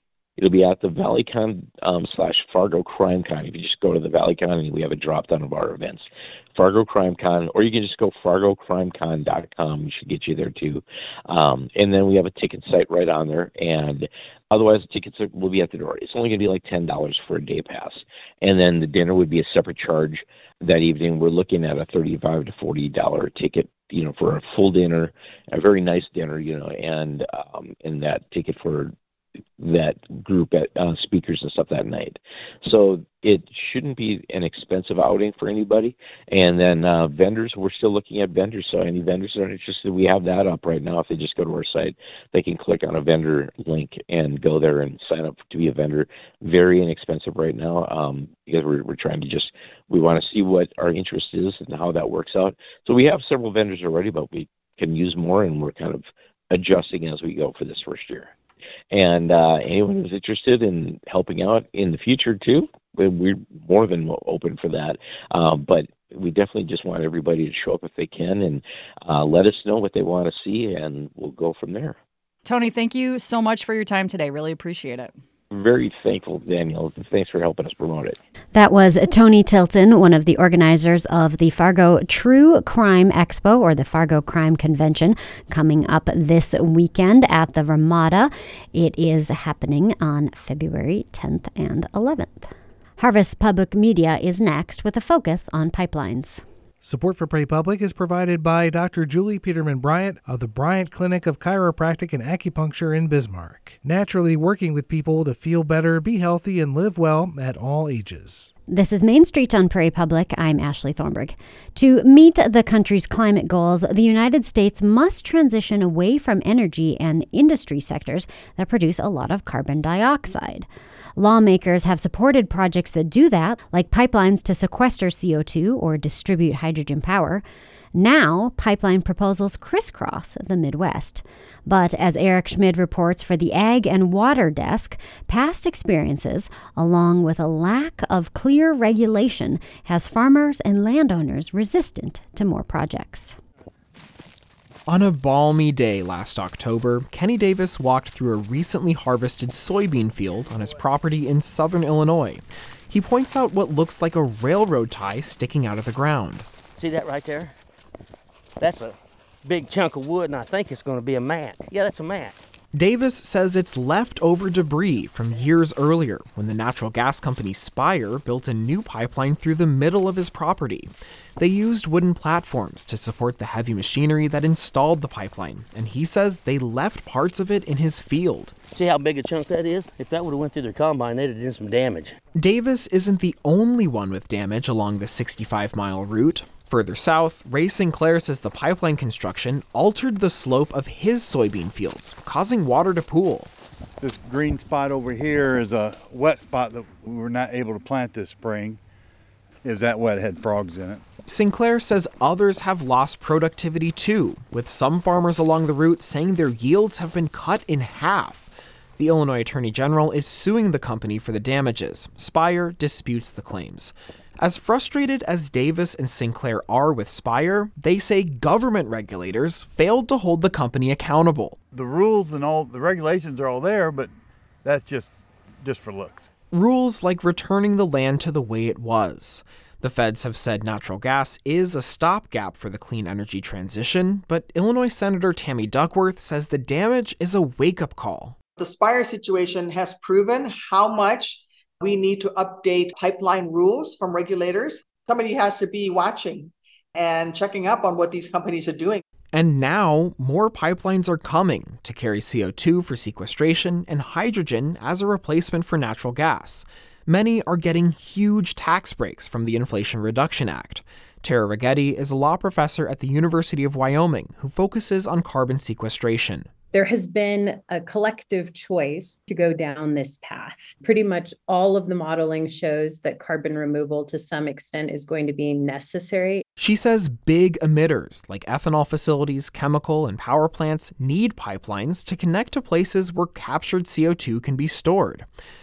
It'll be at the ValleyCon um, slash Fargo Crime Con. If you just go to the ValleyCon, we have a drop down of our events. Fargo Crime Con, or you can just go fargocrimecon.com. We should get you there too. Um, and then we have a ticket site right on there. And otherwise, the tickets will be at the door. It's only going to be like $10 for a day pass. And then the dinner would be a separate charge that evening. We're looking at a 35 to $40 ticket you know, for a full dinner, a very nice dinner, you know, and um, and that ticket for that group at uh, speakers and stuff that night. So it shouldn't be an expensive outing for anybody. And then uh, vendors, we're still looking at vendors. So any vendors that are interested, we have that up right now. If they just go to our site, they can click on a vendor link and go there and sign up to be a vendor. Very inexpensive right now um, because we're, we're trying to just, we want to see what our interest is and how that works out. So we have several vendors already, but we can use more and we're kind of adjusting as we go for this first year. And uh, anyone who's interested in helping out in the future too, we're more than open for that. Uh, but we definitely just want everybody to show up if they can and uh, let us know what they want to see, and we'll go from there. Tony, thank you so much for your time today. Really appreciate it very thankful, Danielle. Thanks for helping us promote it. That was Tony Tilton, one of the organizers of the Fargo True Crime Expo or the Fargo Crime Convention, coming up this weekend at the Ramada. It is happening on February 10th and 11th. Harvest Public Media is next with a focus on pipelines. Support for Prairie Public is provided by Dr. Julie Peterman Bryant of the Bryant Clinic of Chiropractic and Acupuncture in Bismarck, naturally working with people to feel better, be healthy, and live well at all ages. This is Main Street on Prairie Public. I'm Ashley Thornberg. To meet the country's climate goals, the United States must transition away from energy and industry sectors that produce a lot of carbon dioxide. Lawmakers have supported projects that do that, like pipelines to sequester CO2 or distribute hydrogen power. Now, pipeline proposals crisscross the Midwest. But as Eric Schmid reports for the Ag and Water Desk, past experiences, along with a lack of clear regulation, has farmers and landowners resistant to more projects. On a balmy day last October, Kenny Davis walked through a recently harvested soybean field on his property in southern Illinois. He points out what looks like a railroad tie sticking out of the ground. See that right there? That's a big chunk of wood, and I think it's going to be a mat. Yeah, that's a mat. Davis says it's leftover debris from years earlier when the natural gas company Spire built a new pipeline through the middle of his property. They used wooden platforms to support the heavy machinery that installed the pipeline, and he says they left parts of it in his field. See how big a chunk that is? If that would have went through their combine, they'd have done some damage. Davis isn't the only one with damage along the 65-mile route. Further south, Ray Sinclair says the pipeline construction altered the slope of his soybean fields, causing water to pool. This green spot over here is a wet spot that we were not able to plant this spring. Was that wet, had frogs in it. Sinclair says others have lost productivity too, with some farmers along the route saying their yields have been cut in half. The Illinois Attorney General is suing the company for the damages. Spire disputes the claims. As frustrated as Davis and Sinclair are with Spire, they say government regulators failed to hold the company accountable. The rules and all the regulations are all there, but that's just just for looks. Rules like returning the land to the way it was. The feds have said natural gas is a stopgap for the clean energy transition, but Illinois Senator Tammy Duckworth says the damage is a wake up call. The Spire situation has proven how much we need to update pipeline rules from regulators. Somebody has to be watching and checking up on what these companies are doing. And now, more pipelines are coming to carry CO2 for sequestration and hydrogen as a replacement for natural gas. Many are getting huge tax breaks from the Inflation Reduction Act. Tara Righetti is a law professor at the University of Wyoming who focuses on carbon sequestration there has been a collective choice to go down this path. Pretty much all of the modeling shows that carbon removal to some extent is going to be necessary. She says big emitters like ethanol facilities, chemical, and power plants need pipelines to connect to places where captured CO2 can be stored.